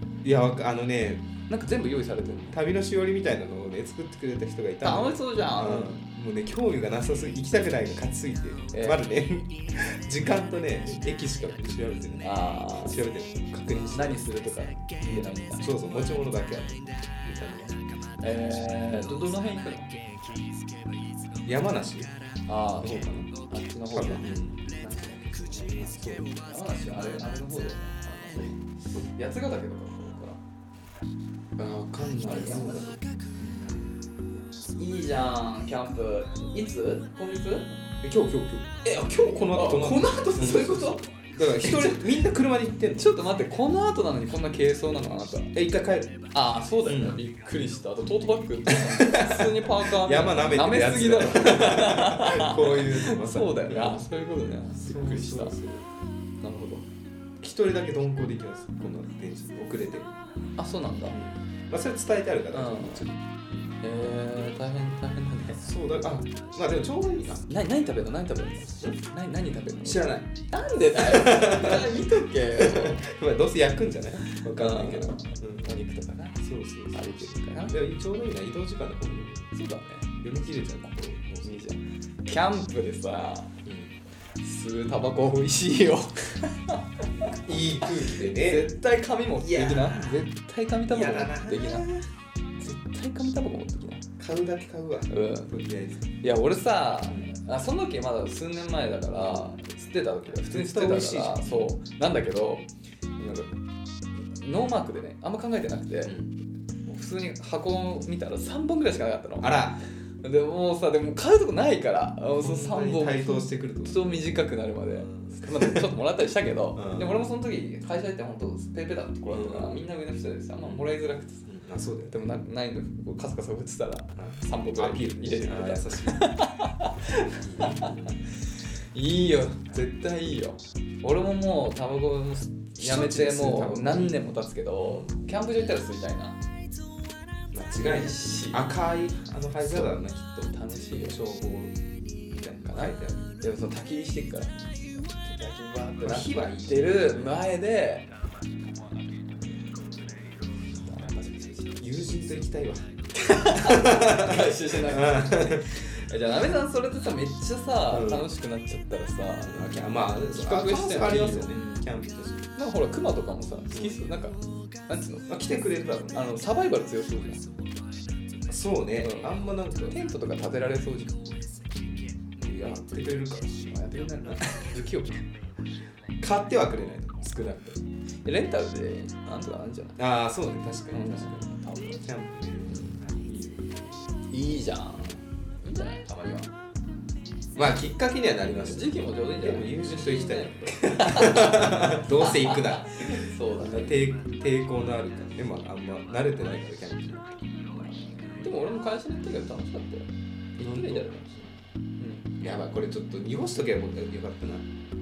いやわかあのねなんか全部用意されてる旅のしおりみたいなのをね作ってくれた人がいたの楽しそうじゃん、うんもうね興味がなさすぎ行きたくないが勝ちすぎて、ええまだね時間とね駅しか調べてないああ調べてない確認してない何するとか言えないんだそうそう持ち物だけあるえー、どどの辺行く山梨のああそうかなあっちの方多で分山梨あれあれの方で八ヶ岳とかの方かあら分かんない山だいいじゃん、キャンプ。いつ今月え今日今日え、今日この後この後うんそういうこ今と日だから一人みんな車で行ってんのちょっと待って、この後なのにこんな軽装なのあなた。え一回帰るああ、そうだよね、うんびっくりした。あとトートバッグ。普通にパーカー。山舐めてるやつ舐めすぎだろ。こういうのまさにそうだよね。あそういうことね。びそっうくりした。そなうるそうほ一人だけ鈍行で行きますこの電車遅れてまど。あ、そうなんだ。へあそれ伝えてあるからうんえー、大変、大変だね。そうだあまあでもちょうどいいなな何食べるの何食べるの何何食べるの知らないなんでだよあ見とけよまあどうせ焼くんじゃないわかんないけど、ううんん、そうお肉とかなそう歩いてるからそうでもちょうどいいな移動時間の方にそうだね読み切れちゃうここいいじゃんキャンプでさう吸うタバコ美味しいよんいい空気でね絶対紙持っていきなや絶対紙タバコ持ってきな嫌絶対紙タバコ持ってきな買うだけ買うわうんとりあえずいや俺さあその時まだ数年前だから吸ってた時は普通に吸ってた絶対か美ら味しいじゃんそうなんだけどなんかノーマークでねあんま考えてなくて、もう普通に箱を見たら3本ぐらいしかなかったのあらでもうさでも買うとこないからあのその3本対等してくるとそう短くなるまで、うんまあ、ちょっともらったりしたけど、うんでも俺もその時会社行って本当ペーペーだってこうだったから、うんみんな上の人でさ、あんまもらいづらくてさうんあそうだよでもなないのこうカサカサ振ってたら3本ぐらアいピ入ーれルてねくれあーた優いしいいよ絶対いいよ俺ももうタバコもやめ一口てですもタバうコ何年も経つけどキャンプ場行ったら吸いたいな間違いないし赤いあの灰皿だなきっと楽しいよ消防みたいなのが書いてあるでもその焚き火してっから焚き火バーってな火はいっいてる前で友人と行きたいわ回収しながらじゃあなめさんそれでさめっちゃさ、うん楽しくなっちゃったらさあキャンまあ比較してもあいいりよますよねキャンプとしてなんかほらクマとかもさ好きっすなんかなんつうのまあ来てくれるだろうねあのサバイバル強そうじそうねうんあんまなんかゃんテントとか建てられそうじやってくれるかゃんあやってくれないな不器用か買ってはくれないと少なくともいでレンタルでなんとかなんじゃないああそうね確かに確か多分にキャンプいいじゃんいいんじゃないたまにはまあきっかけにはなりました時期もちょうどいいんじゃないでも友人と行きたい どうせ行くならそうだね抵抵抗のあるからでもあんま慣れてないからキャンプでも俺も会社で行ったけど楽しかったよ行ってないじゃないうんやばいこれちょっと濁しとけばよかったななん